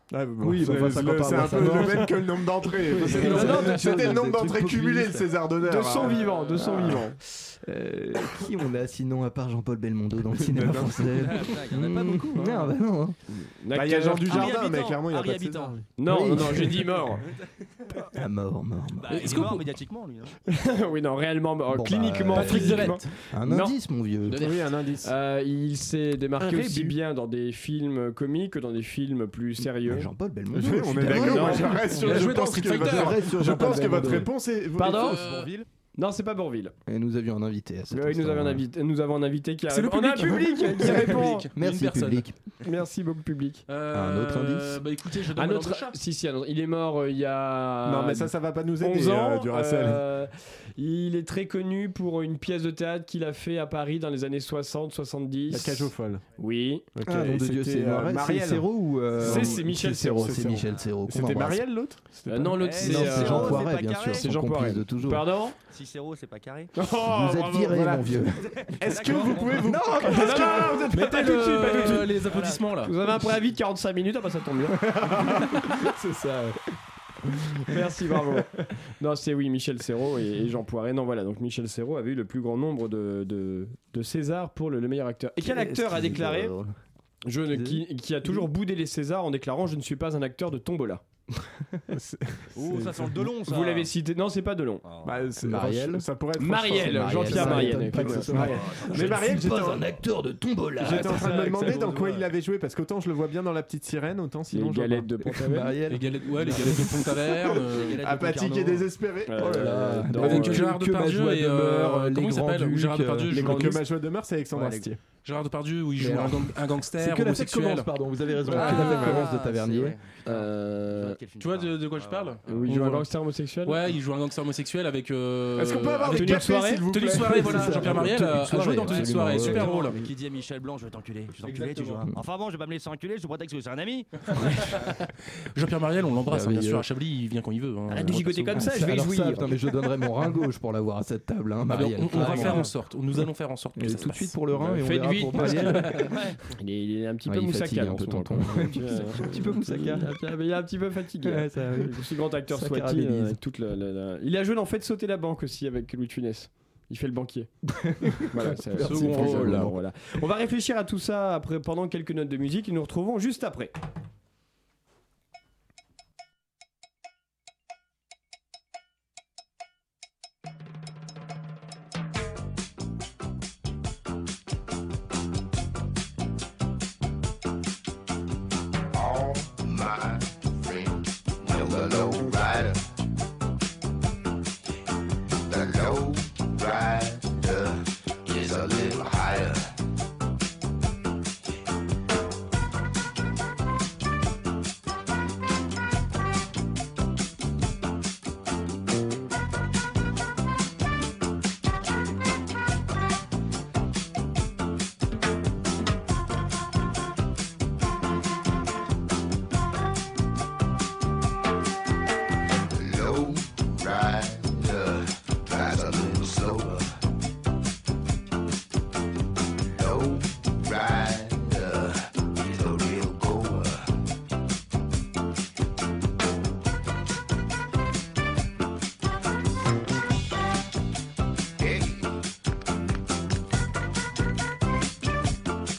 Ouais, Ah, bon, Oui, ça, mais enfin, le- ça, le- c'est un peu le même que le nombre d'entrées. Enfin, c'est le Non, non, nombre- mais- C'était le nombre d'entrées populiste. cumulées, le César d'honneur. hein. Ah. De son son vivant, de son vivant. Euh, qui on a sinon à part Jean-Paul Belmondo dans le cinéma Ben non. français Ah, putain, il y en a pas Hmm, beaucoup, hein. Non, bah non. hein. Bah, il y a Jean Dujardin, mais clairement, il n'y a pas de César. Non, Oui. non, non, j'ai dit mort. Ah, mort, mort. Bah, il est mort médiatiquement, lui. hein. oui, non, réellement mort. Bon, bah, cliniquement, Patrick physiquement. Devette. Un Non. indice, mon vieux. Oui, un indice. Euh, il s'est démarqué Un aussi rébut. bien dans des films comiques que dans des films plus sérieux. Mais Jean-Paul Belmondo. Oui, je on suis est d'accord. d'accord, Non. moi je reste sur Il a je joué dans pense Street que votre- Fighter. je Reste sur Jean-Paul pense que votre Belmondo. réponse est. Pardon est fausse. Bourvil. Non, c'est pas Bourville. Et nous avions un invité à cet Oui, nous instant. avons, un invité, nous avons un invité qui C'est arrive. le On a un public. public qui C'est le répond. public. Une Merci, personne. public. Merci beaucoup, public. Un autre indice Bah écoutez, je donne Un mon autre. ordre de chat. Si, si, un autre. il est mort euh, il y a. Non, mais ça, ça va pas nous aider, 11 ans. euh, Duracell. euh, il est très connu pour une pièce de théâtre qu'il a fait à Paris dans les années 60-70. La cage aux folles. Oui. Ok, Ah, nom de c'était, Dieu, c'est euh, Nora- c'est Marielle. Serrault ou. euh, C'est- c'est Michel Serrault. C'est Serrault. Michel Serrault. qu'on C'était embrasse. Marielle Oh, l'autre Euh, non, l'autre, Eh, c'est. Non, euh, c'est Jean c'est Poiret, pas bien carré. sûr. C'est son Jean complice Poiret. de toujours. Pardon Cicéro, c'est pas carré. Oh, Vous êtes bravo. viré, Voilà. mon vieux. Est-ce que vous pouvez vous. Non, non, non, vous êtes pas Mettez tout de suite, pas tout de le- suite. les applaudissements là. Vous avez un préavis de 45 minutes, ah bah ça tombe bien. C'est ça. Merci, bravo. Non, c'est oui, Michel Serrault et, et Jean Poiret. Non, voilà, donc Michel Serrault avait eu le plus grand nombre de, de, de Césars pour le, le meilleur acteur. Et quel acteur a déclaré je ne- qui, qui a toujours boudé les Césars en déclarant Je ne suis pas un acteur de Tombola Oh, ça sent le Delon, ça. Vous l'avez cité Non, c'est pas Delon. Oh. Bah, c'est- Marielle. Ça pourrait être. Marielle, François. Jean-Pierre ça Marielle. m'étonne pas que ce soit Marielle. Mais Marielle, j'étais en- acteur de tombola. j'étais en train de me demander dans quoi ouais. il avait joué parce qu'autant je le vois bien dans La Petite Sirène, autant Les sinon. je vois galettes de Pont-Aven. Marielle. Les galettes, ouais, les galettes de Pont-Averne. euh, pas. Apathique et désespéré. Euh, Oh là là. euh, dans, Avec euh, Gérard que Depardieu Majoie et. demeure, euh, les Comment il s'appelle Grands-Ducs, Où Gérard euh, Depardieu Les joue. grandes que ma joie demeure, c'est Alexandre Ouais, les- Astier. Gérard Depardieu où il Mais joue un alors- gang- un C'est gangster que la fête homosexuel. commence, pardon, vous avez raison. Ah, que la fête ouais. commence de Tavernier. euh, Tu vois de, de quoi je parle oui, Où il il joue un joue un- gangster homosexuel Ouais, il joue un gangster homosexuel avec. euh, Est-ce qu'on peut avoir avec des tenue de cafés, soirée s'il vous plaît Tenue de soirée, voilà. C'est ça. Jean-Pierre Marielle Tenue de a a joué soirée, dans Tenue de absolument, soirée. ouais. Super rôle. Mais qui dit à Michel Blanc, je vais t'enculer, je vais t'enculer, tu vois. Enfin bon, je vais pas me laisser enculer, je prétexte que c'est un ami. Jean-Pierre Marielle, on l'embrasse, hein, bien Merveilleux. sûr. À Chablis, il vient quand il veut. hein. Arrête de gigoter Ah, comme ça, je vais y Ah euh, Alors jouir. ça, putain, mais je donnerais mon rein gauche pour l'avoir à cette table, hein, Ah, mais Marielle. on, on va Vraiment. faire en sorte, nous allons faire en sorte que Et ça se tout de passe. Euh, suite pour le rein et on Faites verra vite, pour parce que- Marielle. Il est, il est un petit Ouais, peu il fatigue moussacal un en peu ce moment, tonton. quand même. Tu vois, Un petit peu moussaka. Il est un petit peu fatigué. Ouais, ça, oui. Ce grand acteur Ça soit-il. carabinise. euh, toute la- la- la- Il a joué dans Fait sauter la banque aussi avec Louis de Funès. Il fait le banquier. voilà, c'est un Merci, second François rôle. Hollande. voilà. On va réfléchir à tout ça après, pendant quelques notes de musique et nous retrouvons juste après. my friends know the low rider. The low rider is a little higher. Low rider drives a little slower. Low rider is a real goer. Hey.